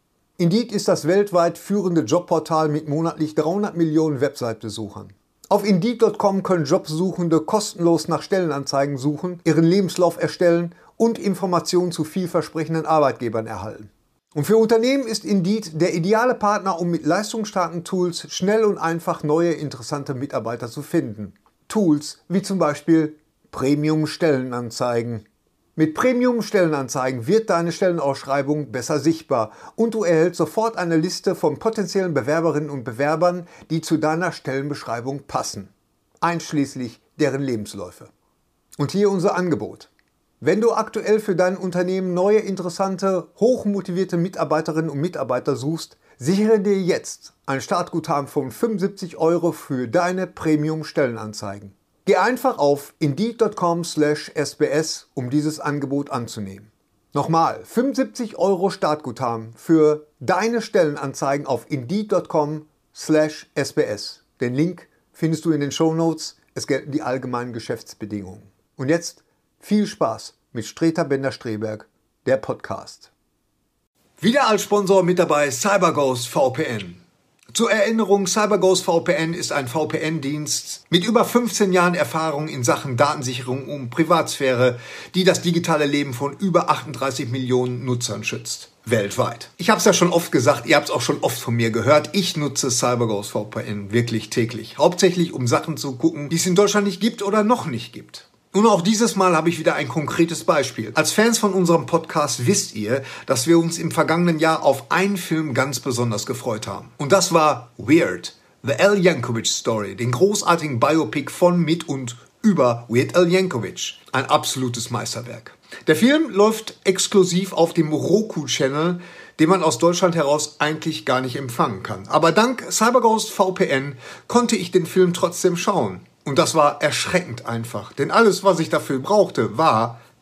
Indeed ist das weltweit führende Jobportal mit monatlich 300 Millionen Website-Besuchern. Auf Indeed.com können Jobsuchende kostenlos nach Stellenanzeigen suchen, ihren Lebenslauf erstellen und Informationen zu vielversprechenden Arbeitgebern erhalten. Und für Unternehmen ist Indeed der ideale Partner, um mit leistungsstarken Tools schnell und einfach neue interessante Mitarbeiter zu finden. Tools wie zum Beispiel Premium-Stellenanzeigen. Mit Premium-Stellenanzeigen wird deine Stellenausschreibung besser sichtbar und du erhältst sofort eine Liste von potenziellen Bewerberinnen und Bewerbern, die zu deiner Stellenbeschreibung passen, einschließlich deren Lebensläufe. Und hier unser Angebot. Wenn du aktuell für dein Unternehmen neue, interessante, hochmotivierte Mitarbeiterinnen und Mitarbeiter suchst, sichere dir jetzt ein Startguthaben von 75 Euro für deine Premium-Stellenanzeigen. Geh einfach auf indeed.com/sbs, um dieses Angebot anzunehmen. Nochmal, 75 Euro Startguthaben für deine Stellenanzeigen auf indeed.com/sbs. Den Link findest du in den Shownotes. Es gelten die allgemeinen Geschäftsbedingungen. Und jetzt viel Spaß mit Streter Bender-Streberg, der Podcast. Wieder als Sponsor mit dabei CyberGhost VPN. Zur Erinnerung, CyberGhost VPN ist ein VPN-Dienst mit über 15 Jahren Erfahrung in Sachen Datensicherung und Privatsphäre, die das digitale Leben von über 38 Millionen Nutzern schützt. Weltweit. Ich habe es ja schon oft gesagt, ihr habt es auch schon oft von mir gehört. Ich nutze CyberGhost VPN wirklich täglich. Hauptsächlich, um Sachen zu gucken, die es in Deutschland nicht gibt oder noch nicht gibt. Nun, auch dieses Mal habe ich wieder ein konkretes Beispiel. Als Fans von unserem Podcast wisst ihr, dass wir uns im vergangenen Jahr auf einen Film ganz besonders gefreut haben. Und das war Weird, The Al Yankovic Story, den großartigen Biopic von, mit und über Weird Al Yankovic. Ein absolutes Meisterwerk. Der Film läuft exklusiv auf dem Roku-Channel, den man aus Deutschland heraus eigentlich gar nicht empfangen kann. Aber dank CyberGhost VPN konnte ich den Film trotzdem schauen. Und das war erschreckend einfach, denn alles, was ich dafür brauchte, war